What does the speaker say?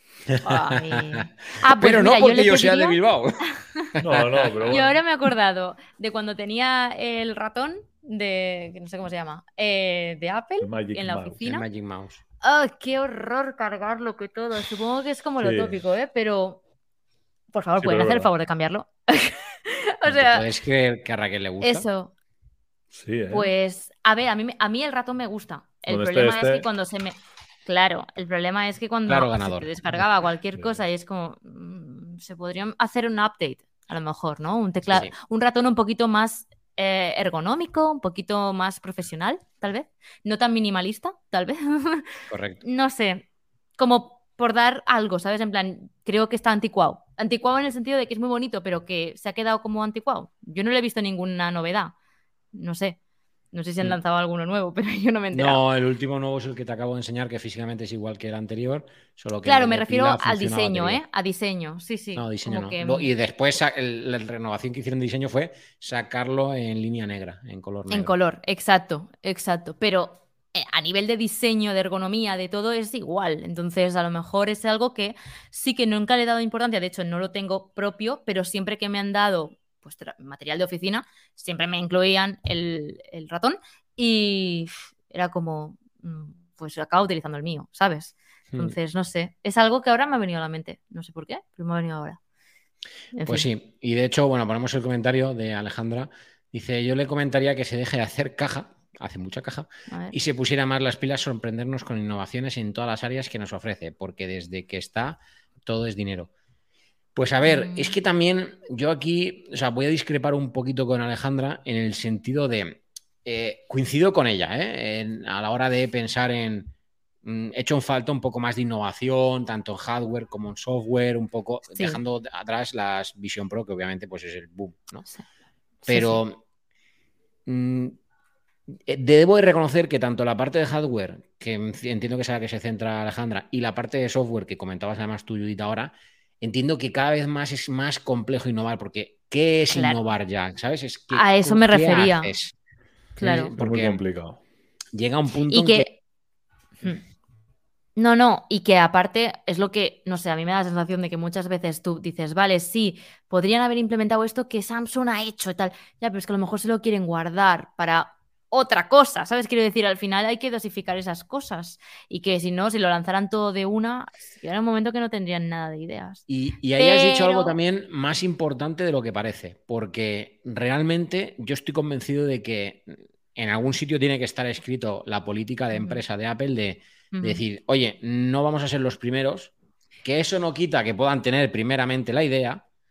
ay. Ah, pues pero no mira, yo porque le yo, sea de Bilbao. No, no, pero bueno. Yo ahora me he acordado de cuando tenía el ratón de, que no sé cómo se llama, eh, de Apple El Magic en la Mouse. El oficina. Magic Mouse. ¡Ah, qué horror cargarlo que todo! Supongo que es como Sí. lo tópico, ¿eh? Pero, por favor, Sí, ¿pueden hacer el favor de cambiarlo? o ¿Te sea, ¿Puedes creer que a Raquel le gusta? eso. Sí, ¿eh? Pues, a ver, a mí, a mí el ratón me gusta. El esté problema es que cuando se me... Claro, el problema es que cuando Claro, se te descargaba cualquier cosa y es como... mm, se podrían hacer un update, a lo mejor, ¿no? Un teclado, Sí. un ratón un poquito más eh, ergonómico, un poquito más profesional, tal vez. No tan minimalista, tal vez. Correcto. no sé, como por dar algo, ¿sabes? En plan, creo que está anticuado. Anticuado en el sentido de que es muy bonito, pero que se ha quedado como anticuado. Yo no le he visto ninguna novedad. No sé. No sé si han Mm. lanzado alguno nuevo, pero yo no me he enterado. No, el último nuevo es el que te acabo de enseñar, que físicamente es igual que el anterior, solo que Claro, me refiero al diseño. ¿eh? A diseño, sí, sí. No, diseño no. que- Bo- Y después la renovación que hicieron de diseño fue sacarlo en línea negra, en color negro. En color, exacto, exacto. Pero eh, a nivel de diseño, de ergonomía, de todo es igual. Entonces, a lo mejor es algo que sí que nunca le he dado importancia. De hecho, no lo tengo propio, pero siempre que me han dado pues, material de oficina, siempre me incluían el, el ratón y era como, mm, pues acabo utilizando el mío, ¿sabes? Hmm. Entonces, no sé. Es algo que ahora me ha venido a la mente. No sé por qué, pero me ha venido ahora. En Pues fin. sí, y de hecho, bueno, ponemos el comentario de Alejandra. Dice, yo le comentaría que se deje de hacer caja, hace mucha caja, y se pusiera más las pilas sorprendernos con innovaciones en todas las áreas que nos ofrece, porque desde que está, todo es dinero. Pues a ver, Mm. es que también yo aquí, o sea, voy a discrepar un poquito con Alejandra en el sentido de, eh, coincido con ella, ¿eh? En- a la hora de pensar en, mm, he hecho en falta un poco más de innovación, tanto en hardware como en software, un poco Sí. dejando atrás las Vision Pro, que obviamente pues es el boom, ¿no? Sí. Sí, sí. Pero mm, eh, debo de reconocer que tanto la parte de hardware, que en- entiendo que es a la que se centra Alejandra, y la parte de software que comentabas además tú, Judith, ahora, entiendo que cada vez más es más complejo innovar, porque ¿qué es Claro. innovar ya? ¿Sabes? Es que, A eso me ¿qué refería. haces? Claro. Eh, Es muy Porque complicado. llega un punto Y en que... que. Hmm. No, no, y que aparte es lo que, no sé, a mí me da la sensación de que muchas veces tú dices, vale, sí, podrían haber implementado esto que Samsung ha hecho y tal. Ya, pero es que a lo mejor se lo quieren guardar para otra cosa, ¿sabes? Quiero decir, al final hay que dosificar esas cosas y que si no, si lo lanzaran todo de una, llegará un momento que no tendrían nada de ideas. Y, y ahí has dicho algo también más importante de lo que parece, porque realmente yo estoy convencido de que en algún sitio tiene que estar escrito la política de empresa de Apple de, decir, oye, no vamos a ser los primeros, que eso no quita que puedan tener primeramente la idea,